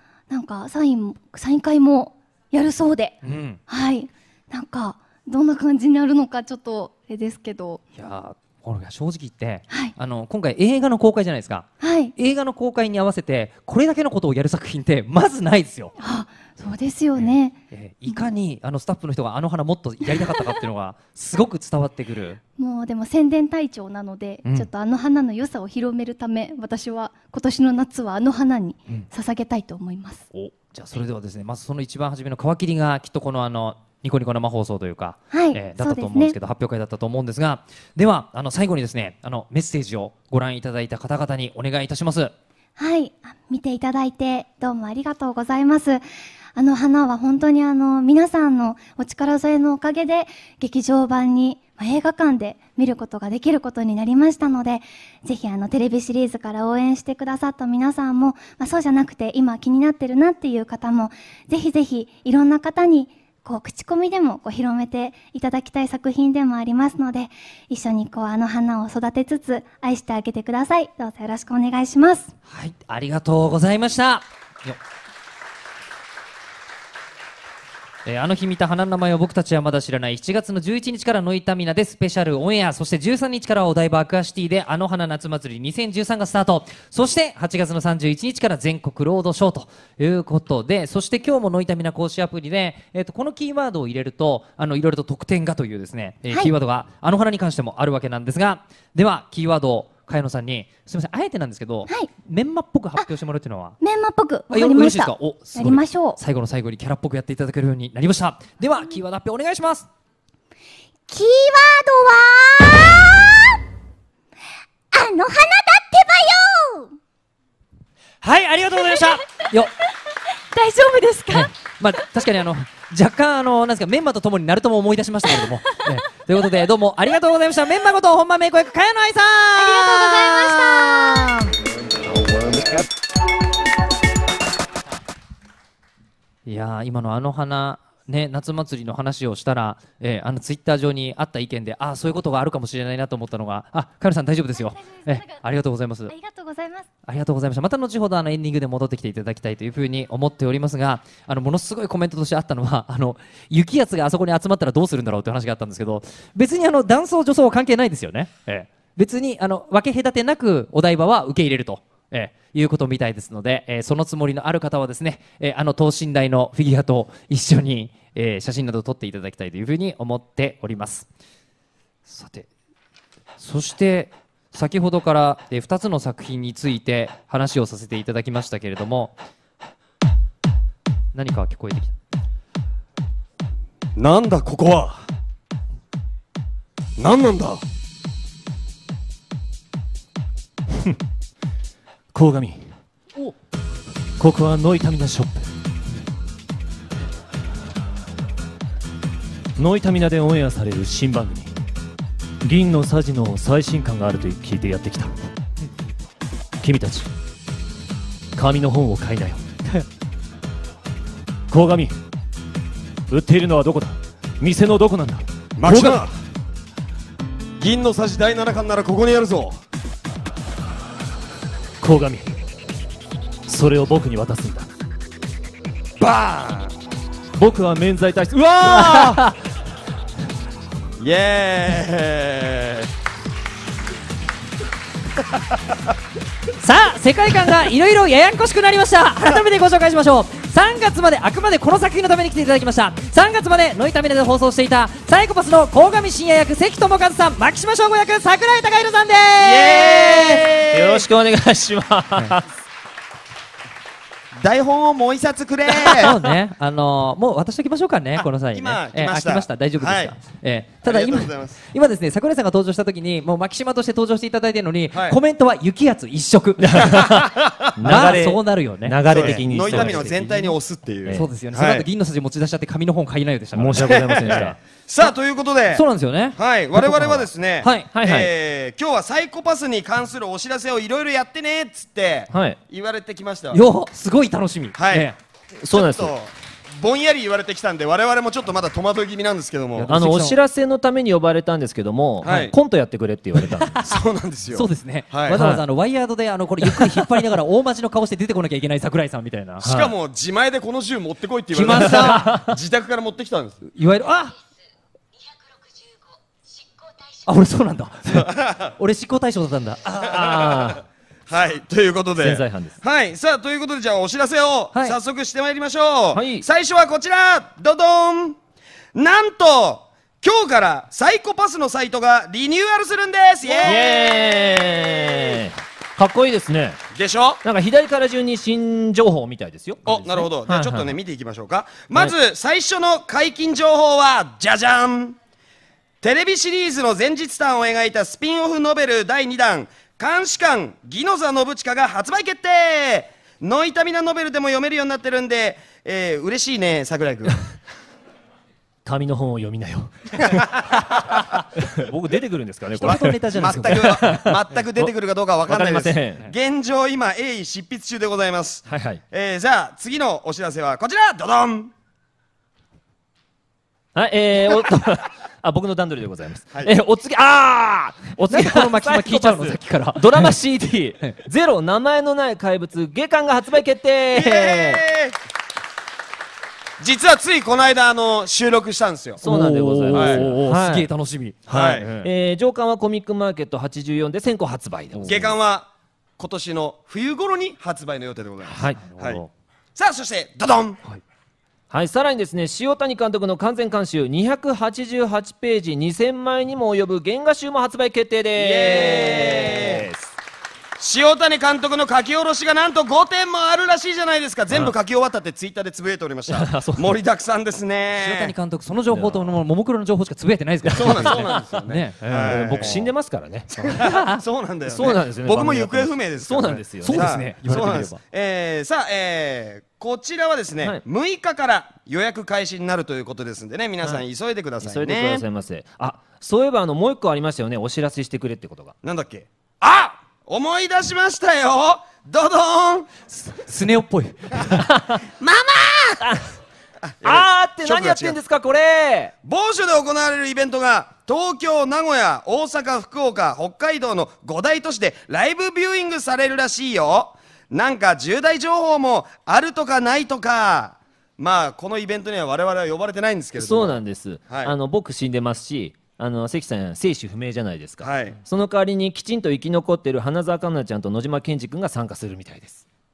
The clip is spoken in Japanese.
なんかサインもサイン会もやるそうで、うん、はい。なんかどんな感じになるのかちょっとあれですけど、いや正直言ってはい。あの今回映画の公開じゃないですかはい。映画の公開に合わせてこれだけのことをやる作品ってまずないですよ。あ、そうですよね。えーいかにあのスタッフの人があの花もっとやりたかったかっていうのがすごく伝わってくる。もうでも宣伝隊長なので、うんちょっとあの花の良さを広めるため私は今年の夏はあの花にうん捧げたいと思います、おじゃあそれではですねまずその一番初めの皮切りがきっとこのあのニコニコ生放送というか、はいえーだったと思うんですけど発表会だったと思うんですがではあの最後にですねあのメッセージをご覧いただいた方々にお願いいたします。はいあ見ていただいてどうもありがとうございますあの花は本当にあの皆さんのお力添えのおかげで劇場版にまあ映画館で見ることができることになりましたのでぜひあのテレビシリーズから応援してくださった皆さんも、まあ、そうじゃなくて今気になってるなっていう方もぜひぜひいろんな方にこう口コミでもこう広めていただきたい作品でもありますので一緒にこうあの花を育てつつ愛してあげてくださいどうぞよろしくお願いしますはいありがとうございました。よえーあの日見た花の名前を僕たちはまだ知らない。7月の11日からノイタミナでスペシャルオンエア。そして13日からはお台場アクアシティであの花夏祭り2013がスタート。そして8月の31日から全国ロードショーということでそして今日もノイタミナ公式アプリで、えー、とこのキーワードを入れるとあのいろいろと特典がというですね、えーはい。キーワードがあの花に関してもあるわけなんですがではキーワードを茅野さんにすみませんあえてなんですけど、はい。メンマっぽく発表してもらうっていうのは？メンマっぽくわかりました。おやりましょう。最後の最後にキャラっぽくやっていただけるようになりました。ではキーワード発表お願いします。キーワードはあの花だってばよはいありがとうございました。よ。大丈夫ですか、ねまあ確かにあの若干あのなんですかメンマとともにナルトも思い出しましたけれども、ね。ということでどうもありがとうございました。メンマこと本間メイコ役茅野愛さん。ありがとうございました。いやー今のあの花ね、夏祭りの話をしたら、えーあのツイッター上にあった意見であーそういうことがあるかもしれないなと思ったのがあカエルさん大丈夫ですよえありがとうございますありがとうございますありがとうございました。また後ほどあのエンディングで戻ってきていただきたいというふうに思っておりますが、あのものすごいコメントとしてあったのは、あの雪圧があそこに集まったらどうするんだろうという話があったんですけど、別にあの男装女装は関係ないですよね。ええ別にあの分け隔てなくお台場は受け入れると。ええいうことみたいですので、えーそのつもりのある方はですね、えーあの等身大のフィギュアと一緒に、えー写真などを撮っていただきたいというふうに思っております。さて、そして先ほどから、え2つの作品について話をさせていただきましたけれども何か聞こえてきた？なんだここは？何なんだ？鴻上。ここはノイタミナショップ。ノイタミナでオンエアされる新番組「銀のさじ」の最新刊があると聞いてやってきた。君たち紙の本を買いなよ。鴻上売っているのはどこだ？店のどこなんだ？待ちな銀のさじ第7巻ならここにあるぞ鴻上それを僕に渡すんだ。バ僕は免罪体質うわー！ーンイエーイさあ世界観がいろいろややこしくなりました。改めてご紹介しましょう3月まであくまでこの作品のために来ていただきました。3月までノイタミナで放送していたサイコパスの鴻上信也役関智和さん牧島省吾役櫻井孝弘さんです。よろしくお願いします。台本をもう一冊くれ。そうね、あのーもう渡しておきましょうかね、あこの際にね。今えー来ました。あ来ました、大丈夫ですか？はい。えーただ今今ですね、桜井さんが登場した時に、もう牧島として登場していただいているのに、はい。コメントは雪圧一色。まあ、流れそうなるよね。流れ的にノイタミの全体に押すっていう、ええそうですよね。はいその後銀の筋持ち出しちゃって紙の本買いなよでしたね。申し訳ございませんでしたさあということで。そうなんですよね。はい。我々はですねはい。はいはい。えー今日はサイコパスに関するお知らせをいろいろやってねっつってはい。言われてきました。よ、すごい楽しみ。はい。えそうなんですちょっとぼんやり言われてきたんで我々もちょっとまだ戸惑い気味なんですけども。あのお知らせのために呼ばれたんですけども、はい。コントやってくれって言われたんで。す そうなんですよ。そうですね。はい。わざわざあのワイヤードであのこれゆっくり引っ張りながら 大町の顔して出てこなきゃいけない桜井さんみたいな。しかも自前でこの銃持ってこいって言われた。自宅から持ってきたんです。いわゆるああ俺そうなんだ。俺執行対象だったんだ。ああ はいということで。潜在犯です。はいさあということでじゃあお知らせをはい。早速してまいりましょう、はい。最初はこちら。ドドン。なんと今日からサイコパスのサイトがリニューアルするんです。イエーイ。かっこいいですね。でしょ？なんか左から順に新情報みたいですよ。おなるほど、じゃあちょっとね、はい見ていきましょうか。まず最初の解禁情報はじゃじゃんテレビシリーズの前日譚を描いたスピンオフノベル第2弾「監視官ギノザ信親」が発売決定。ノイタミナノベルでも読めるようになってるんで、えー、嬉しいね桜井君。紙の本を読みなよ。僕出てくるんですかねこれ。一言ネタじゃない全く全く出てくるかどうかわかんないです。現状今鋭意執筆中でございます、はいはい。えー、じゃあ次のお知らせはこちら。ドドン。はいえー、おあ僕の段取りでございます、はい。えーお次あーお次この巻き間聞いちゃうのさっきから。ドラマ CD ゼロ名前のない怪物下巻が発売決定実はついこの間あの収録したんですよ。そうなんでございます。はい。すげえ楽しみ。はい。えー上巻はコミックマーケット84で先行発売で下巻は今年の冬頃に発売の予定でございます。はい、はい。さあそしてドドンはい、はいさらにですね塩谷監督の完全監修288ページ2000枚にも及ぶ原画集も発売決定です。塩谷監督の書き下ろしがなんと5点もあるらしいじゃないですか。全部書き終わったってツイッターでつぶやいておりました。盛りだくさんですね。塩谷監督その情報とももクロの情報しかつぶやいてないですからそうなんですよ。ね。ね。はい。僕死んでますからね。そうなんだよね。そうなんですよね。僕も行方不明ですからね。そうなんですよ。ねそうですね。言われてみれば。そうなんです。えーさあ、えーこちらはですね、はい。6日から予約開始になるということですんでね。皆さん急いでくださいね、急いでくださいませ。あそういえばあのもう一個ありましたよね。お知らせしてくれってことが。なんだっけ？あ思い出しましたよ。ドドーン。スネ夫っぽい。あーって何やってんですかこれ。某所で行われるイベントが東京名古屋大阪福岡北海道の5大都市でライブビューイングされるらしいよ。なんか重大情報もあるとかないとか。まあこのイベントには我々は呼ばれてないんですけれども。そうなんです、はい。あの僕死んでますしあの関さん生死不明じゃないですか、はい。その代わりにきちんと生き残ってる花澤香菜ちゃんと野島健二君が参加するみたいです